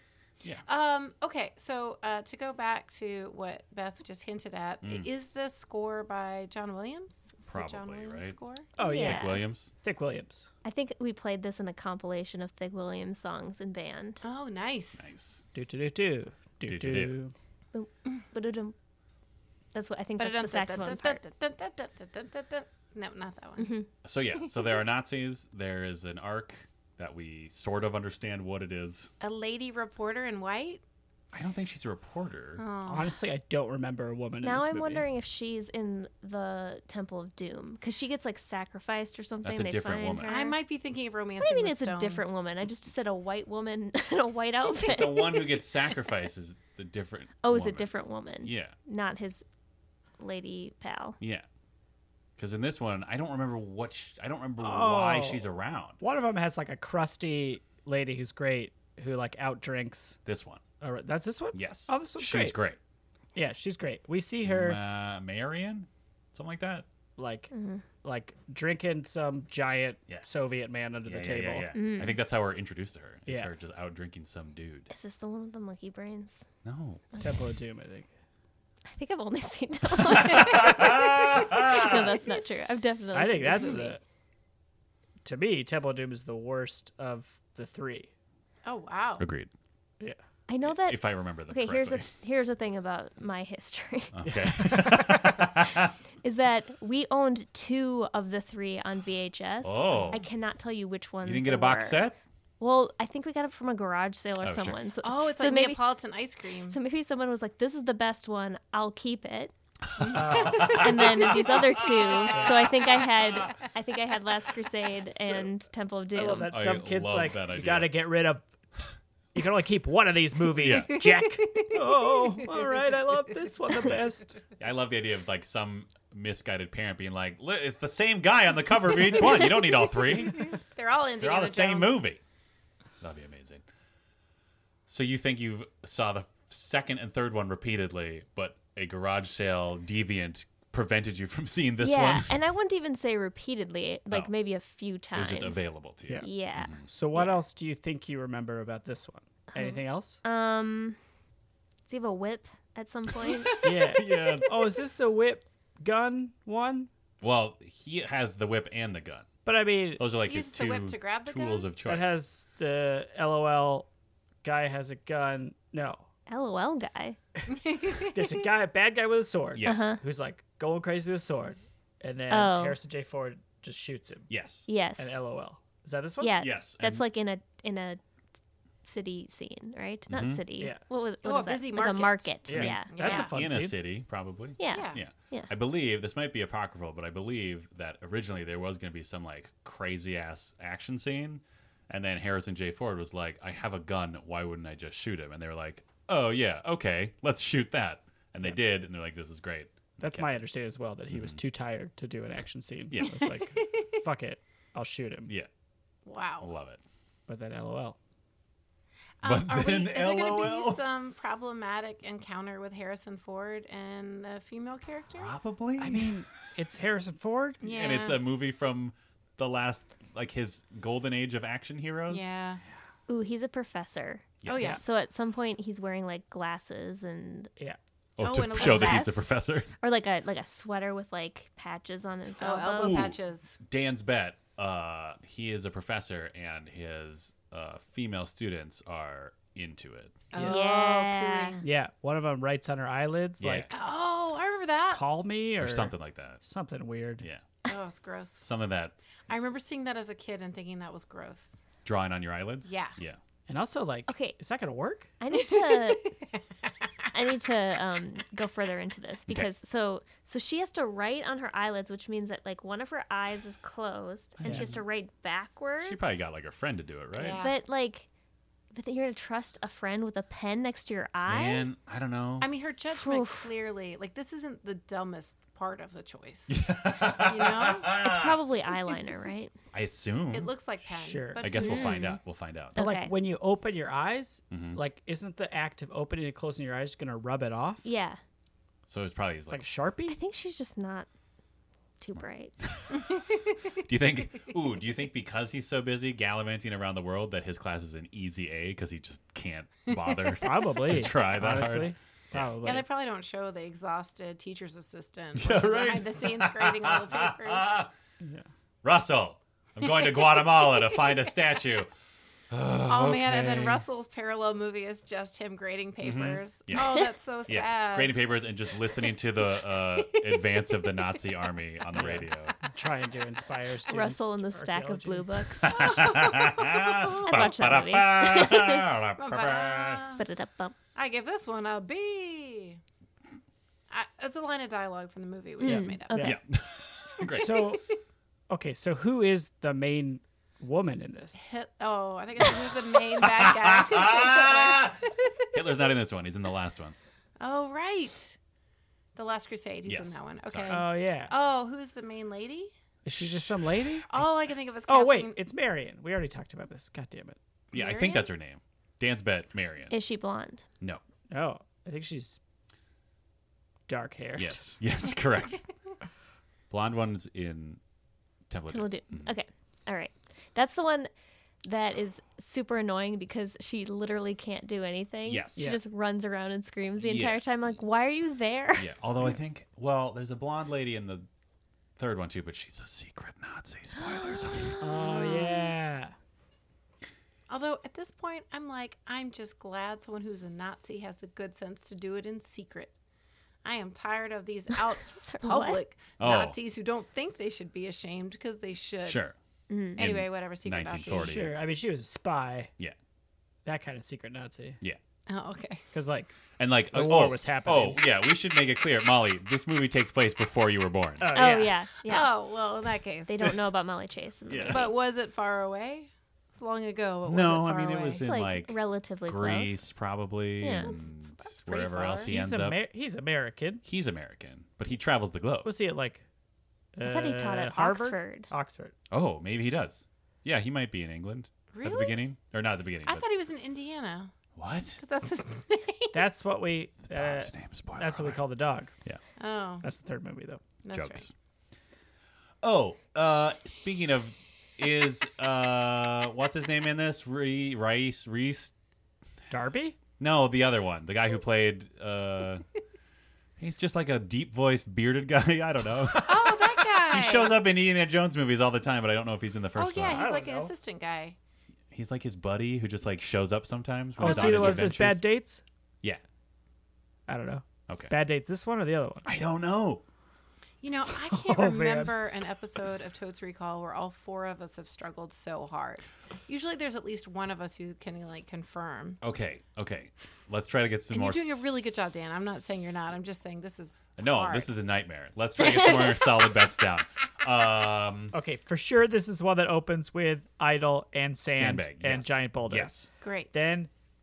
Yeah. Yep. Yeah. Um, okay, so uh, to go back to what Beth just hinted at, Mm. is this score by John Williams? Is it a John Probably, Williams right? score? Oh Yeah. yeah. Dick Williams. Dick Williams. I think we played this in a compilation of Thig Williams songs and band. Oh, nice. Nice. Do do do do do Do-do-do. do. Ba-da-dum. That's what I think. But it That's the saxophone doesn't- part. Mm-hmm. No, not that one. So yeah, so there are Nazis, there is an arc that we sort of understand what it is. A lady reporter in white? I don't think she's a reporter. Oh. Honestly, I don't remember a woman. in Now this I'm movie. wondering if she's in the Temple of Doom because she gets like sacrificed or something. a they different find woman. Her. I might be thinking of romance. What do you mean in the it's a Stone. different woman? I just said a white woman in a white outfit. The one who gets sacrificed is the different oh, it's a woman. different woman. Yeah. Not his lady pal. Yeah. Cuz in this one, I don't remember what sh I don't remember why Oh. she's around. One of them has like a crusty lady who's great, who like outdrinks. This one. Or, that's this one. Yes. Oh, this one's she's great. great. Yeah, she's great. We see her Uh, Marion? Something like that? like Mm-hmm. like drinking some giant Mm-hmm. Yeah. Soviet man under the table. yeah, yeah. Mm. I think that's how we're introduced to her. Is Yeah. her just out drinking some dude. Is this the one with the monkey brains? No. Temple of Doom, I think. I think I've only seen Temple. no, that's not true. I've definitely. I think seen this that's movie. the. To me, Temple of Doom is the worst of the three. Oh, wow. Agreed. Yeah. I know that. if I remember that okay, here's a correctly. here's a thing about my history Okay. is that we owned two of the three on VHS. Oh. I cannot tell you which ones. you didn't get they a box were. set? Well, I think we got it from a garage sale or sure. someone. So, Oh, it's so like maybe Neapolitan ice cream. so maybe someone was like, "This is the best one. I'll keep it." and then these other two. So I think I had I think I had Last Crusade and Temple of Doom. I love that I some kids love like that you idea. gotta get rid of. You can only keep one of these movies, Jack. oh, all right. I love this one the best. I love the idea of like some misguided parent being like, "Li- it's the same guy on the cover of each one. You don't need all three. They're all Indiana They're all the same Jones. movie. That'd be amazing. So you think you saw the second and third one repeatedly, but a garage sale deviant prevented you from seeing this yeah, one? and I wouldn't even say repeatedly, like No. maybe a few It was times. just available to you. Yeah. Yeah. So, what else do you think you remember about this one? Anything else? Um, does he have a whip at some point? yeah. Yeah. Oh, is this the whip gun one? Well, he has the whip and the gun. But I mean, Those are like his Use two the whip to grab the tools gun? of Oh, choice. that has the LOL guy has a gun. No, LOL guy. there's a guy, a bad guy with a sword. Yes. Uh-huh. Who's like going crazy with a sword, and then Oh. Harrison J. Ford just shoots him. yes. Yes. And LOL. Is that this one? yeah. Yes, That's and- like in a in a city scene, right? Not city. Yeah. What was what Oh, a is that? busy like a market. market. Yeah. Yeah. That's Yeah. a fun In a scene. city, probably. Yeah. Yeah. Yeah. I believe this might be apocryphal, but I believe that originally there was going to be some like crazy ass action scene, and then Harrison J. Ford was like, "I have a gun. Why wouldn't I just shoot him?" And they were like, "Oh yeah, okay, let's shoot that." And they did, and they're like, "This is great." That's my understanding as well. That he was too tired to do an action scene. Mm-hmm. Yeah. It was like, fuck it, I'll shoot him. Yeah, I Wow. love it. But then LOL. Um, But are we, then is there going to LOL? be some problematic encounter with Harrison Ford and a female Ah, character? Probably. I mean, it's Harrison Ford. Yeah. and it's a movie from the last like his golden age of action heroes. Yeah. Ooh, he's a professor. Oh yeah. Yes. So at some point he's wearing like glasses and Yeah. Oh, Oh, to and a show little that he's the vest. professor. or like a like a sweater with like patches on his Oh, elbows. elbow patches. Dan's bet. Uh, he is a professor, and his uh, female students are into it. Oh, Yeah. cooling. Yeah. One of them writes on her eyelids, Yeah. like, Oh, I remember that. call me or, or something like that. Something weird. Yeah, Oh, it's gross. something that I remember seeing that as a kid and thinking that was gross. drawing on your eyelids. Yeah. yeah. And also, like, Okay. is that going to work? I need to I need to um, go further into this because so so she has to write on her eyelids, which means that like one of her eyes is closed and she has to write backwards. She probably got like her friend to do it, right? Yeah. But like, but then you're gonna trust a friend with a pen next to your eye? Man, I don't know. I mean, her judgment Oof. clearly, like, this isn't the dumbest part of the choice. you know? It's ah. probably eyeliner, right? I assume. It looks like pen. Sure. but I guess who we'll find knows? out. We'll find out. But Okay. like when you open your eyes, Mhm. like isn't the act of opening and closing your eyes going to rub it off? Yeah, So it's probably It's like, like Sharpie. I think she's just not too bright. do you think? Ooh, do you think because he's so busy gallivanting around the world that his class is an easy A because he just can't bother? Probably. To try that hard. honestly. Probably. Yeah, they probably don't show the exhausted teacher's assistant Yeah, working right. behind the scenes grading all the papers. Russell, I'm going to Guatemala to find a statue. oh man, and then okay. Mm-hmm. Russell's parallel movie is just him grading papers. Yeah. Oh, that's so sad. Yeah, grading papers and just listening to the uh, advance of the Nazi army on the radio. Trying to inspire students. Russell in the for stack of archaeology. blue books. I'd watch that movie. Ba-ba-da. Ba-da-da-bum. Oh, I give this one a B. I, that's a line of dialogue from the movie Hmm. we just made up. Yeah. Yeah. Great. So, okay, so who is the main woman in this? Hit- oh, I think it's who's the main bad guy. Who's the Ah! Hitler's not in this one. He's in the last one. Hitler? Oh, right. The Last Crusade. He's in Yes. that one. Okay. Sorry. Oh yeah, oh, who's the main lady? is she just some lady? All I can think of is Oh wait, Kathleen- it's Marion. We already talked about this. God damn it. Yeah, I Marion? think that's her name. Dan's bet Marion. Is she blonde? no. Oh, I think she's dark haired. Yes. Yes, correct. Blonde one's in Temple. of Will Doom. do. Okay. All right. That's the one that is super annoying because she literally can't do anything. Yes. She Yeah. just runs around and screams the Yeah. entire time. Like, why are you there? Yeah. Although I think, well, there's a blonde lady in the third one too, but she's a secret Nazi. Spoilers. Oh yeah. Although at this point, I'm like, I'm just glad someone who's a Nazi has the good sense to do it in secret. I am tired of these out Sorry, what? public Oh. Nazis who don't think they should be ashamed because they should. sure. Mm. Anyway, whatever. Secret Nazi. 1940. Sure. I mean, she was a spy. Yeah. That kind of secret Nazi. Yeah. Oh, okay. Because like, And like, The oh, war oh, was happening. Oh, yeah. We should make it clear, Molly. This movie takes place before you were born. oh, Oh, yeah. yeah. Yeah. Oh well, in that case. They don't know about Molly Chase. In the Yeah. movie. But was it far away? It's long ago. But no, was it I far mean away? it was in It's like, like, relatively Greece, close. probably, Yeah. and that's pretty wherever far. else he He's ends up. Amer- he's American. He's American, but he travels the globe. Was he at like? I thought he taught uh, at Harvard? Oxford. Oxford. Oh, maybe he does. Yeah, he might be in England at the Really? beginning, or not at the beginning. I but- thought he was in Indiana what? because that's his name. That's what we. The Uh, dog's name. Spoiler that's what we alert. call the dog. Oh, That's the third movie though. that's jokes. Oh, uh, speaking of, is uh, what's his name in this? Re- Rice Reese? Darby. No, the other one, the guy who played. Uh, he's just like a deep voiced, bearded guy. I don't know. right. Oh, that guy. he shows up in Indiana Jones movies all the time, but I don't know if he's in the Oh first yeah, one. I he's like don't an know. assistant guy. He's like his buddy who just like shows up sometimes. When Oh, he's so on he his loves his adventures. bad dates. Yeah, I don't know. Is Okay. Bad dates. This one or the other one? I don't know. You know, I can't Oh, man. remember an episode of Totes Recall where all four of us have struggled so hard. Usually, there's at least one of us who can like confirm. Okay, okay, let's try to get some And more. you're doing a really good job, Dan. I'm not saying you're not. I'm just saying this is No, hard. this is a nightmare. Let's try to get some more solid bets down. Um, Okay, for sure. This is the one that opens with idol and sand sandbag and yes. giant boulder. Yes, great. Then